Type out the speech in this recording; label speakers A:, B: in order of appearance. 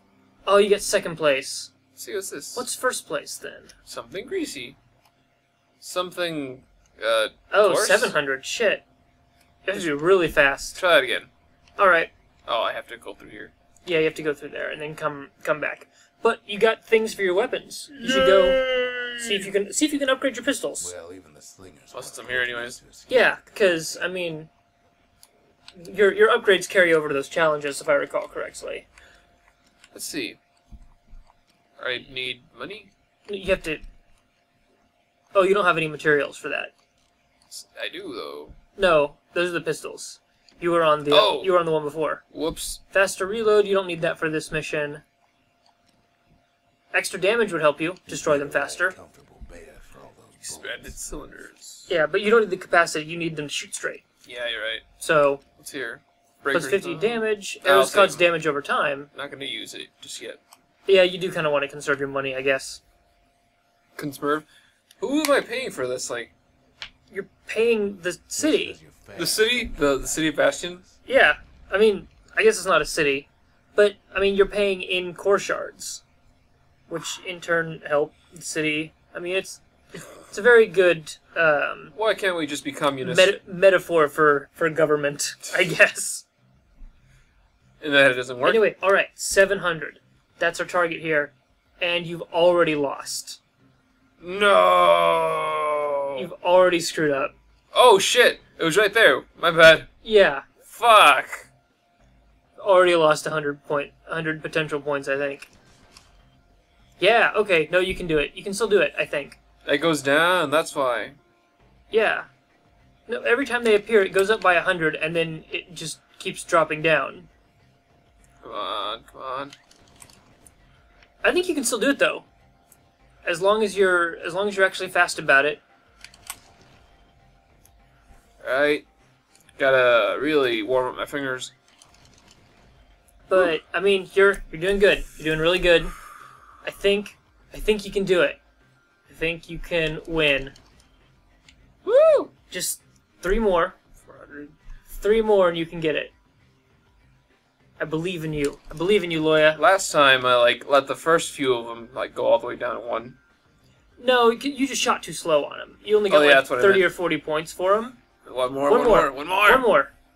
A: Oh, you get second place.
B: Let's see what's this?
A: What's first place then?
B: something greasy? Something. Uh,
A: Oh,
B: Course.
A: 700. Shit. You have to be really fast.
B: try that again.
A: Alright.
B: Oh, I have to go through here.
A: Yeah, you have to go through there and then come come back. But you got things for your weapons. You should go see if you can see if you can upgrade your pistols.
C: Well, even the slingers.
B: Well, since
C: weren't
B: I'm here anyways.
A: Yeah, because I mean, your your upgrades carry over to those challenges, if I recall correctly.
B: Let's see. I need money.
A: You have to. Oh, you don't have any materials for that.
B: I do though.
A: No, those are the pistols. You were on the
B: Oh.
A: you were on the one before.
B: Whoops.
A: Faster reload. You don't need that for this mission. Extra damage would help you destroy them faster.
C: Comfortable beta for all those
B: Expanded cylinders.
A: Yeah, but you don't need the capacity. You need them to shoot straight.
B: Yeah, you're right.
A: So
B: What's here? Breaker-
A: 50 damage.
B: Oh,
A: Arrows cause
B: save.
A: damage over time.
B: Not gonna use it just yet.
A: Yeah, you do kind of want to conserve your money, I guess.
B: Conserve. Who am I paying for this? Like
A: You're paying the city.
C: Because you're fast.
B: the city, the the city of Bastion.
A: Yeah, I mean, I guess it's not a city, but I mean, you're paying in core shards, which in turn help the city. I mean, it's it's a very good um,
B: Why can't we just be communist?
A: meta- metaphor for for government, I guess.
B: and that it doesn't work.
A: Anyway, all right, seven hundred. That's our target here, and you've already lost.
B: No.
A: You've already screwed up.
B: Oh shit! It was right there. My bad.
A: Yeah,
B: Fuck.
A: already lost 100 point 100 potential points i think yeah okay no you can do it you can still do it i think
B: It goes down. That's why.
A: yeah no every time they appear it goes up by a 100 and then it just keeps dropping down
B: Come on, come on.
A: i think you can still do it though as long as you're as long as you're actually fast about it
B: Right. Gotta really warm up my fingers.
A: But I mean, you're you're doing good. You're doing really good. I think I think you can do it. I think you can win.
B: Woo!
A: Just three more. Three more and you can get it. I believe in you. I believe in you, Loya.
B: Last time I like let the first few of them like go all the way down to one.
A: No, you just shot too slow on him. You only oh, got
B: Oh, yeah,
A: like
B: that's what I
A: 30 or 40 points for him.
B: One more,
A: One
B: one,
A: more.
B: more, one more.
A: One more.